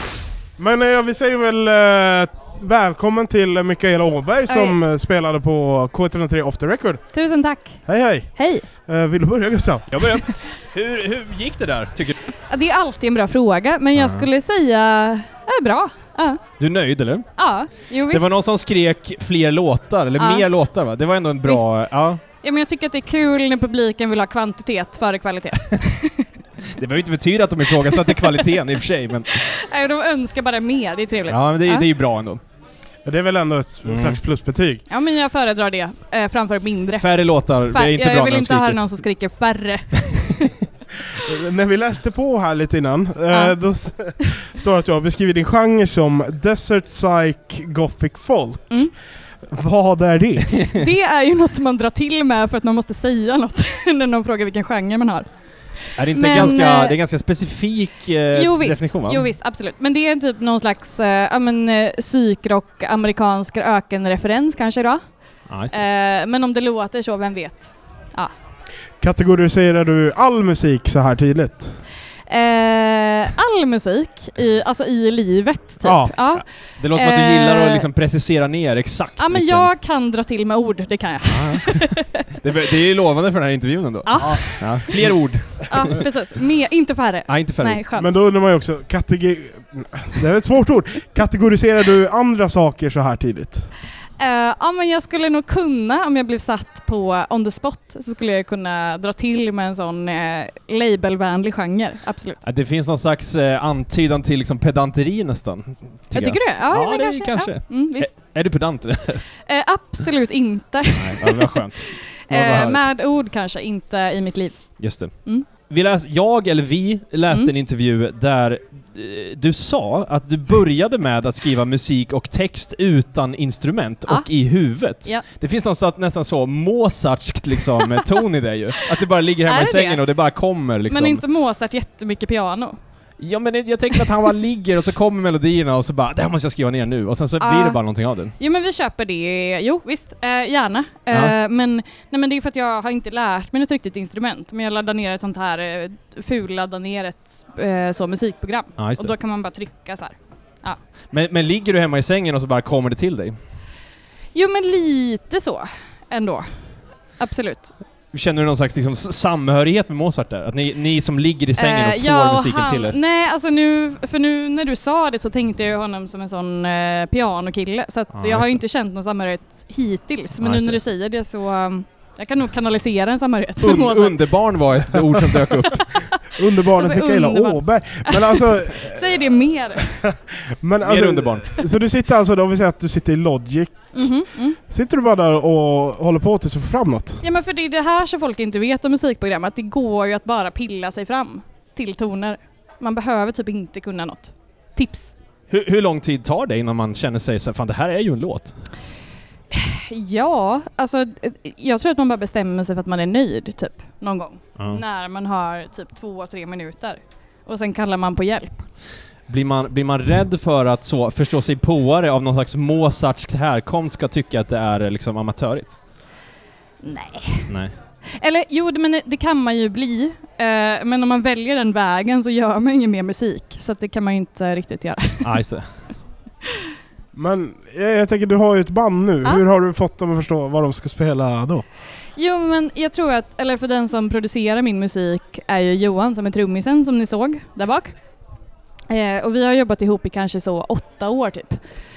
Men eh, vi säger väl eh, välkommen till Mikaela Åberg som eh, spelade på K103 Off the Record. Tusen tack. Hej hej! Hej. Eh, vill du börja Gustav? Jag börjar. Hur, hur gick det där, tycker du? Ja, Det är alltid en bra fråga, men jag skulle säga är bra. Ja, Du är nöjd, eller? ja. jo Det visst. var någon som skrek fler låtar, eller Ja. mer låtar, va? Det var ändå en bra... Ja. Ja, men jag tycker att det är kul när publiken vill ha kvantitet före kvalitet. Det behöver inte betyda att de ifrågasatte kvaliteten i och för sig, men, Nej, De önskar bara mer, det är trevligt. Ja, ja, men det, det är ju bra ändå. Det är väl ändå ett Mm. slags plusbetyg. men jag föredrar det eh, framför mindre. Färre låtar, det Fär- är inte jag bra vill när de inte höra skriker. någon som skriker färre. Eh, När vi läste på här lite innan, eh, Ja. då s- står det att du har beskrivit din genre som Desert Psych Gothic Folk. Mm. Vad är det? Det är ju något man drar till med för att man måste säga något när någon frågar vilken genre man har. Är det inte Men, ganska, det eh, är en ganska specifik eh, Jo, visst. definition, va? Jo visst, absolut. Men det är typ någon slags eh, ja, men, eh, psykrock, amerikansk ökenreferens kanske då. Ja, just det. Eh, men om det låter så, vem vet? Kategoriserar du all musik så här tydligt? Eh, all musik, i, alltså i livet typ. Ja. Ja. Ja. det låter som att du gillar att eh, liksom precisera ner exakt men vilken- jag kan dra till med ord, det kan jag. Ja, ja. det, be- det är ju lovande för den här intervjun ändå. Ja, Ja. Fler ord. ja precis. Med, inte färre. Nej, inte färre Nej, ord. skönt. Men då undrar man ju också, kategori... Det är ett svårt ord. Kategoriserar du andra saker så här tidigt? Eh, ja, men jag skulle nog kunna, om jag blev satt på on the spot, så skulle jag kunna dra till med en sån eh, labelvänlig genre. Absolut. Ja, det finns någon slags eh, antydan till liksom pedanteri nästan. jag tycker det? Ja, Ja, men det kanske. kanske. Ja. Mm, visst. Är du pedant eller? Eh, absolut inte. Nej, ja, vad skönt. Vad Eh, härligt. med ord kanske, inte i mitt liv. Just det. Mm. Vi läs, jag, eller vi, läste Mm. en intervju där eh, du sa att du började med att skriva musik och text utan instrument Ja. och i huvudet. Ah. Ja. Det finns någon slatt, nästan så Mozartskt liksom, eh, ton i det ju. Att du bara ligger hemma Är i det sängen det? och det bara kommer liksom. Men inte Mozart jättemycket piano. Ja men det- jag tänker att han bara ligger och så kommer melodierna och så bara det här måste jag skriva ner nu och sen så Ja. blir det bara någonting av det. Jo men vi köper det, jo visst, eh, gärna. Eh, Ja. men, nej, men det är för att jag har inte lärt mig något riktigt instrument. Men jag laddar ner ett sånt här, eh, fulladda ner ett eh, så musikprogram. Ja, just och det. då kan man bara trycka så här. Men, men ligger du hemma i sängen och så bara kommer det till dig? Jo men lite så ändå. Absolut. Känner du någon slags liksom, s- samhörighet med Mozart där? Att ni, ni som ligger i sängen Eh, och får ja, musiken han- till er? Nej, alltså nu, för nu när du sa det så tänkte jag ju honom som en sån eh, pianokille. Så att Ja, jag just har ju det. inte känt någon samhörighet hittills. Men Ja, nu just när det. du säger det så um, jag kan nog kanalisera en samhörighet med Un, Mozart. underbarn var ett ord som dök upp. Underbarnet Alltså, Mikaela underbar- Åberg. Men alltså... Säg det mer. Men Mer alltså underbarn. så du sitter alltså, då vill säga att du sitter i Logic. Mhm, mm. Sitter du bara där och håller på tills du får fram något? Ja men för det är det här som folk inte vet om musikprogram, att det går ju att bara pilla sig fram till toner. Man behöver typ inte kunna något. Tips. Hur, hur lång tid tar det innan man känner sig så här, fan det här är ju en låt? Ja, alltså eh, jag tror att man bara bestämmer sig för att man är nöjd typ någon gång. Ja. När man har typ två, tre minuter. Och sen kallar man på hjälp. Blir, man, blir man rädd för att så förstå sig påare av någon slags Mozartsk härkomst ska tycka att det är eh, liksom amatörigt? Nej. Nej. Eller jo, det- men det- det kan man ju bli. Eh, men om man väljer den vägen så gör man ju ingen mer musik. Så att det kan man ju inte riktigt göra. Ah, just det. Men jag, jag tänker, du har ju ett band nu. Ja. Hur har du fått dem att förstå vad de ska spela då? Jo men jag tror att, eller för den som producerar min musik är ju Johan som är trummisen som ni såg där bak. Eh, och vi har jobbat ihop i kanske så åtta år typ.